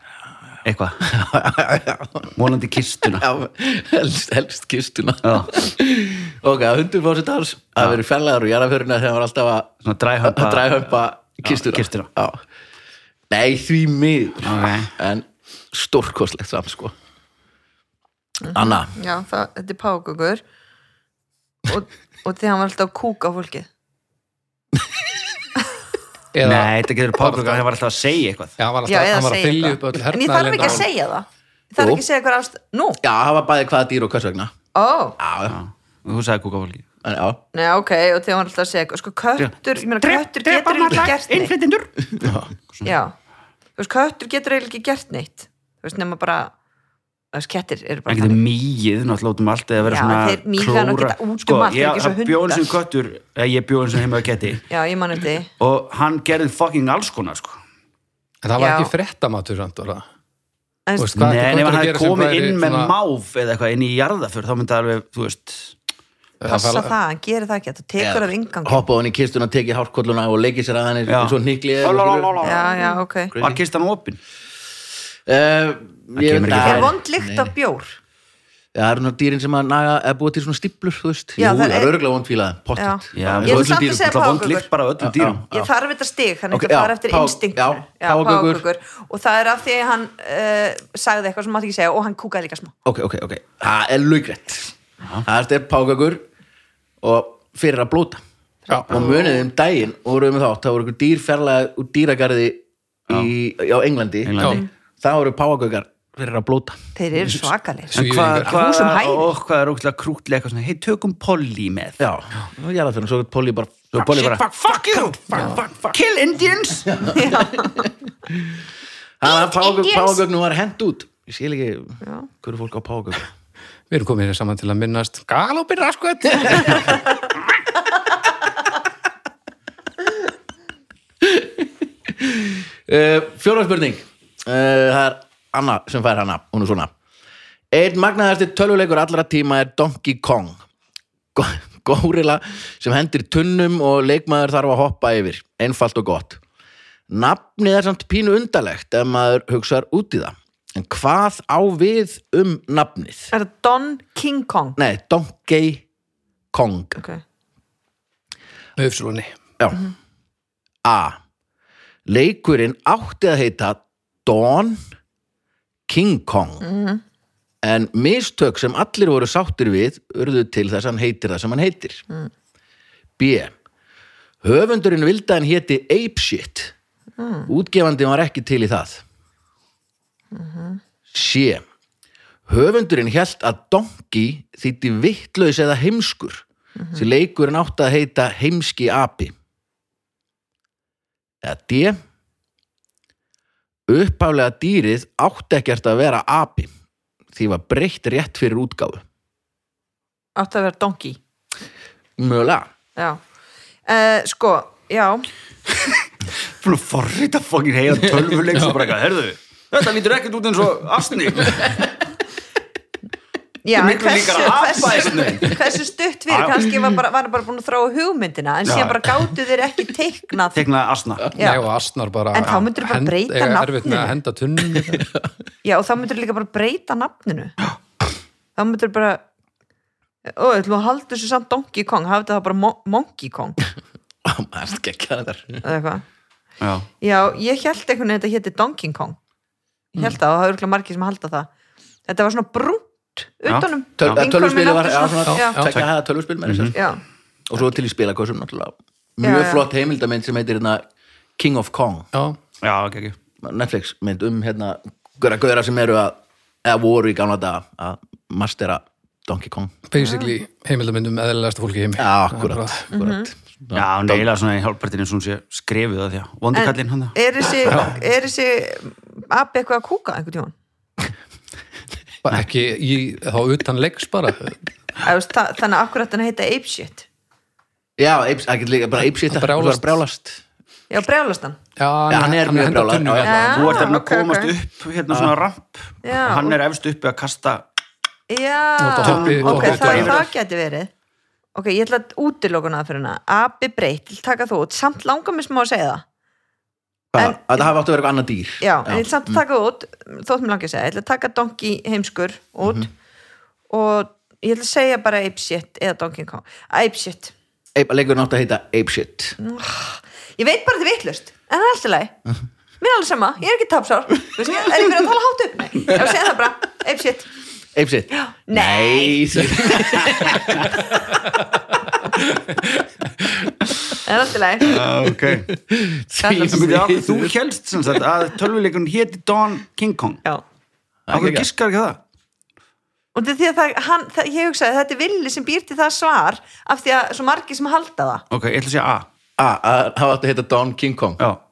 eitthvað vonandi kistuna Já, helst, helst kistuna Já, Ok, að hundur fórseti hans að verið fjarlæður og jarðaförina þegar hann var alltaf að svona dræhömpa að dræhömpa kistuna, Já, kistuna. Já. Nei, því miður Ok. en stórkostlegt samt sko Anna, já það, þetta er págögur og, og því hann var alltaf að kúka á fólkið Eða, Nei, þetta getur pákuga, hann var alltaf að segja eitthvað Já, hann var já, alltaf, eða hann var að segja fylgja upp eitthvað. en öll ég þarf hernaðarleyndarmál. ekki að segja það ég þarf Jú. ekki að segja hver ást nú, já, það var bæði hvaða dýr og hvers vegna ó, Já, já, og þú sagði kúka fólki en já Nei, ok, og þegar hann alltaf að segja eitthvað, sko köttur, ég meina köttur Drepa getur hann ekki alla, gert neitt innflytjendur já, þú veist, köttur getur eiginlega ekki gert neitt þú veist, nema bara þú veist, kettir eru Það bara getur mýið, náttúrulega út um allt eða vera Já, svona þeir míga nú geta út um allt, þeir ég, eru ekki svo það bjóðin sem hundar. köttur eða ég bjóðin sem heima á ketti já, ég man þetta í. og hann gerði fucking alls konar sko. En það var Já. ekki fréttamatur samt var það? En Þú veist, hvað ætti Nei, ef hann hefði köttur að gera sem komið væri inn með svona- máf eða eitthvað inn í jarðaför þá myndi það alveg, þú veist passa Það það, fara- hann gerir það ekki þú tekur af yngang hoppa á hann í kistuna, tekið hárkolluna og leikið sér að hann Já. eins og hnigli eða- já, já, ok var kistan opin Eh, ég kemur veit ekki að- er vond lykt af bjór Já, það eru náttúrulega dýrin sem að naga eða búa til svona stíplur, þú veist Já, Jú, það það er er- örgulega vond fílaði, Já. pottet Já, svo Ég öllum dýrum, vil samt að segja náttúrulega vond páfagaukur. lykt bara á öllum dýrum ég þarf þetta stig, hann Ok, okay, fara já, eftir pá- instinktinu já, páfagaukur. páfagaukur. og það er af því að hann uh, sagði eitthvað sem maður ekki segja og hann kúkaði líka smá Ok, ok, ok, það er laugrætt Það er pákakur og fyrir að blóta Já. og munið um daginn voruðum við þátt það voru ykkur dýr fjarlæði úr dýragarði í, á Englandi, Englandi. það voru pákaukar fyrir að blóta þeir eru svakalir En hvað, Svíðingar. hvað, Húsum hæðir. og hvað er ógæslega krútlega eitthvað svona, hei, tökum Polly með Já, og ég er að fyrir, svo Polly bara Svo svo Polly bara, Ah, fuck, fuck you, fuck, fuck, fuck kill Indians Þannig að Indians. pákauknum var hent út Ég skil ekki hverju fólk á pákauk Við erum komin hér saman til að minnast Galopin raskvöld uh, Fjóra spurning uh, Það er Anna sem fær hana Hún er svona Einn magnaðasti tölvuleikur allra tíma er Donkey Kong Gó- Górilla sem hendir tunnum og leikmaður þarf að hoppa yfir Einfalt og gott Nafnið er samt pínu undarlegt ef maður hugsar út í það En hvað á við um nafnið? er það Don King Kong Nei, Donkey Kong okay. Með uppsrúni Já A leikurinn átti að heita Dawn King Kong en mistök sem allir voru sáttir við urðu til þess að hann heitir það sem hann heitir B höfundurinn vildi að hann héti Apeshit útgefandi var ekki til í það C höfundurinn hélt að donkey þýtti vittlaus eða heimskur mm -hmm. sem leikurinn átti að heita heimski api eða D uppálega dýrið átti ekkert að vera api því var breytt rétt fyrir útgáfu átti að vera donkey mögulega já, uh, sko, já Búin að forrita fókin heila tölvuleik svo bara eitthvað, herðu, þetta lítur ekkert út eins og afsni Já, Miklu en hversu, líkara apa einhvern hversu, veginn. hversu stutt fyrir, Já. kannski var bara, var bara búin að þróa hugmyndina, en Já. síðan bara gátu þeir ekki teiknað Teknaði asna Já. Nei, og asnar bara En þá myndirðu bara breyta eiga erfitt með nafninu. að henda tunnum Já, og þá myndir líka bara breyta nafninu þá myndir bara ó, við ætlum að halda þessu samt Donkey Kong hafði það bara Mo- Monkey Kong maður gekkja þetta eða eitthvað Já, Já, ég held einhvern veginn að þetta héti Donkey Kong ég Mm. held það og það eru margir sem halda það Þetta var svona brúnt utanum Töl, Já. eða tölvuspilið var já, já, svona, já, já, tvekja hæða tölvuspil með Mhm. þessar já, og svo til í spilakossum náttúrulega Já, mjög já. flott heimildamind sem heitir hérna, King of Kong Já, já, ekki, ekki Netflix mynd um hérna gauðra gauðra sem eru að eða voru í gamla daga að mastera Donkey Kong basically heimildamindum eðlilegasta fólki í heimi já, akkurat, akkurat. Mhm. Já, hann er eiginlega svona í hálfpartinu svona sé skrefið það því að vondi kallinn hann það er þessi er þessi api eitthvað að kúka einhvern tímann Bara ekki í, þá utan leiks bara Eða, þú veist, það- Þannig að akkurat hann heita Apeshit já, apes- það getur líka bara apeshita Að brjálast. Bara brjálast Já, brjálast hann Já, Já, hann er að mjög henda brjálaður, tunnum já, í já. alla. Þú ert þarna að ok, komast ok. upp hérna svona ramp Já. og hann er efst uppi að kasta Já, Nota hoppi- ok, hoppi það, yfir. það geti verið Ok, ég ætla að útilokuna fyrir hana Abi breytt, ég ætla að taka þú út Samt langar mér smá að segja það Hvað? En- að það hafa átt að vera eitthvað annað dýr Já, en ég ætla Mm. samt að taka þú út Þótt mér langar að segja, ég ætla að taka Donkey heimskur út Mhm. Og ég ætla að segja bara Apeshit eða Donkey Kong Apeshit, Ape- leikurinn átti að heita apeshit ég veit bara þið vittlust En það er alltaf leið Mhm. Mér er alveg sama, ég er ekki tapsár Þú veist, Er ég byrjað að tala hátt upp? Nei, ég var að segja það bara, apeshit apeshit Nei. Nei. Það er alltaf leið Ok Þú helst sem sagt að tölvuleikun héti Don King Kong Já Akkur giskar ekki á það og þetta er því að það, hann, það, ég hugsaði að þetta er villi sem býr til það svar af því að svo margir sem halda það Ok, ég ætla að segja A Ah, að hafa átt að heita Don King Kong Já,